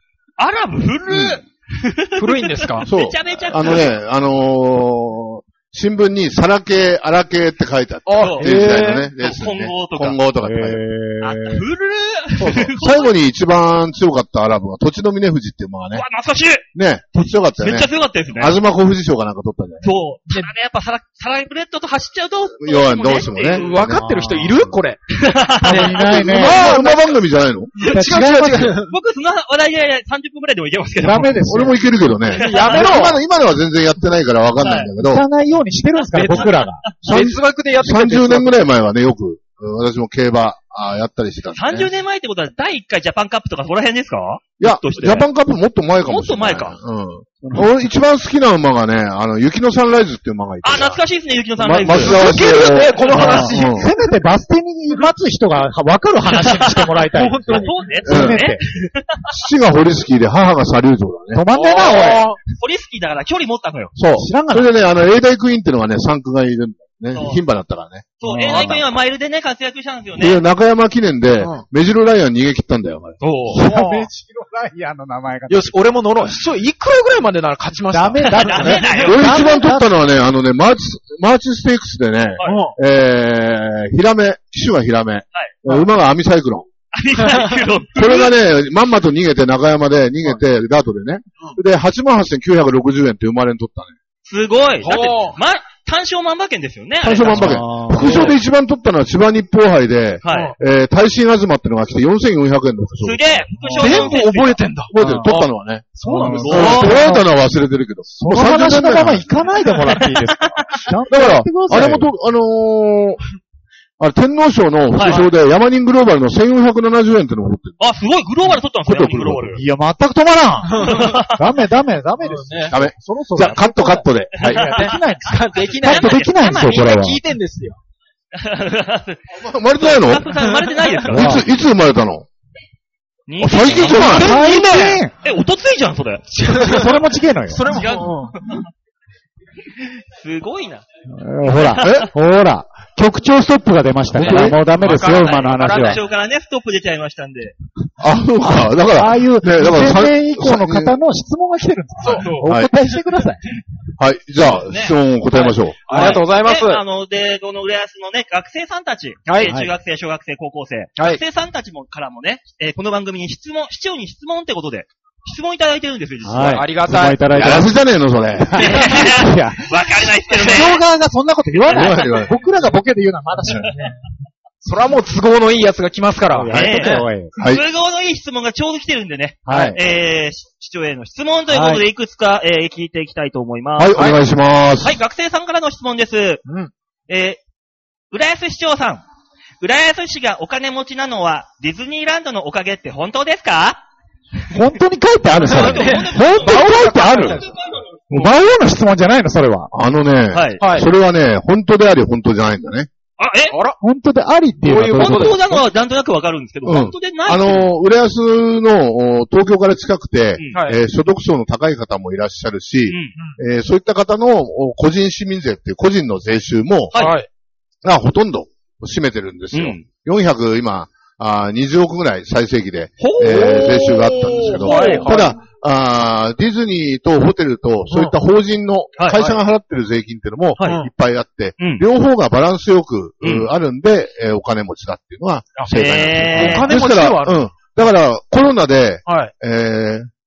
アラブ古ー、古いん ですかそうめち。ゃめちゃあの古い。ね、あのー、新聞に、サラ系、アラ系って書いてあった。あ明治時代のね、えーレースにね混合とか混合とかって書いてあったあった、古ーえそ うそう最後に一番強かったアラブは、土地の峰富士っていう馬がうねわ、、懐かしいね、土地強かっためよっねちゃ。強かったですね。東小富士賞かなんか取ったんじゃないそう。ただね、やっぱサラ、サラブレッドと走っちゃうと、弱いどうしてもねっていうわかってる人いるこれ。ー、いないね。馬馬番組じゃないの違う違う違う。僕、その話題で30分くらいでもいけますけど。ダメですよ。俺もいけるけどね。やめろ今の、今のは全然やってないからわかんないんだけど、行かないようにしてるんですから、僕らが。別枠でやってて30年ぐらい前はね、よく、うん私も競馬、あーやったりしてたんで、ね。 30年前ってことは、第1回ジャパンカップとかそこら辺ですかいや、としてジャパンカップもっと前かもしれない。もっと前うん。俺一番好きな馬がね、あの、雪のサンライズっていう馬がいて。あ、懐かしいですね、ゆきのさんラまイブ。松沢いけるねこの話うんせめてバス停に待つ人が分かる話にしてもら いたい。本当に。そうね、うんそうせめね。て。父がホリスキーで母がサリュージョーだね。止まんねえな、おい。ポリスキーだから距離持ったのよ。そう。知らんがそな。れでね、あの、永大クイーンっていうのがね、3区がいるんだよそう。ね牝馬だったからね。そうう、んエライ君はマイルでね、活躍したんですよで、ね。中山記念でうん、目白ライオン逃げ切ったんだよ。そう。おーメジロライアンの名前が。よし、俺も乗ろう。市長、いくらぐらいまでなら勝ちましたダメだってダメだよ。俺一番取ったのはね、あのね、マーチ、マーチステークスでね、うんえー、ヒラメ、騎手はヒラメ、い馬がアミサイクロアビサイクロン。これがね、まんまと逃げて、中山で逃げて、ダートでね。で、88,960円って生まれに取ったね。すごい。だってほ、ま、単勝万馬券ですよね。あ単れ勝万馬券。あー副賞で一番取ったのは千葉日報杯で、はい。えー、大新あずまってのが来て4400円の副賞。すげえ副賞全部覚えてんだ。覚えてる取ったのはね。そうなんですお取ーられたのは忘れてるけど。その話のままもう30年前行かないでもらっていいですかちゃんとだやかってくだら、さあいれもと、あのー、 あれ、天皇賞の副賞で、ヤマニングローバルの1470円ってのを持ってる。あ、すごい、グローバル取ったんですね、グローバル。いや、全く止まらんダメ、ダメ、ダメですね。ダメ。そろそろ。じゃあ、カットカットで。はいい。やできないんですよ。できカないッ。トできないんですよ、これは。聞いてんですよ。生まれてないのカットさん生まれて ないですか うわいつ、いつ生まれたのにあ最近じゃない最近え、おとついじゃん、それ。それも違えのよ。それも違う、 すごいな。うんほら、ほら、局長ストップが出ましたから、えもうダメですよ、馬の話は単。勝からね、ストップ出ちゃいましたんで。あ、そうか。だかあら、あいう、だからさ2000年以降の方の質問が来てるんですよ。おはい答えしてください。はい。じゃあ、質問を答えましょう。ありがとうございます。で、あの、で、この浦安のね、学生さんたち、はいえー中学生、小学生、高校生、はい学生さんたちもからもね、えーこの番組に質問、市長に質問ってことで、質問いただいてるんですよ、実は。はい。ありがたいお答えいただいてまやらす。せじゃねえの、それ。いや、 わかれないっすけどね。企業側がそんなこと言わ言わない言なわないい。僕らがボケで言うのはまだしない。それはもう都合のいいやつが来ますから。いやめとけよおいはい都合のいい質問がちょうど来てるんでね、はいえー、し市長への質問ということで、いくつか、えー聞いていきたいと思います。はい、お願いします。はい、学生さんからの質問です。うんえー、浦安市長さん。浦安市がお金持ちなのは、ディズニーランドのおかげって本当ですか本当に書いてある、それ。本本当に当に書いてある。もう馬王の質問じゃないの、それは。あのね、はい。はい。それはね、本当であり本当じゃないんだね。あ、えあら本当でありっていうのはどういう本こと当なのはなんとなくわかるんですけど、うん本当でないあの、浦安のお東京から近くて、うんはい。えー所得層の高い方もいらっしゃるうし、ん。えーそういった方のお個人市民税っていう個人の税収も、はいはい。がほとんど占めてるんですよ。400今、あー20億ぐらい最盛期で、ほえー税収があったんですけど、はいただあー、ディズニーとホテルと、そういった法人のはい会社が払ってる税金っていうのもはいいっぱいあって、うん。両方がバランスよく、うんうあるんで、えーお金持ちだっていうのは正解なんですよ。えお金持ちですでかはある。ら、うん。だから、コロナで、はい。えー、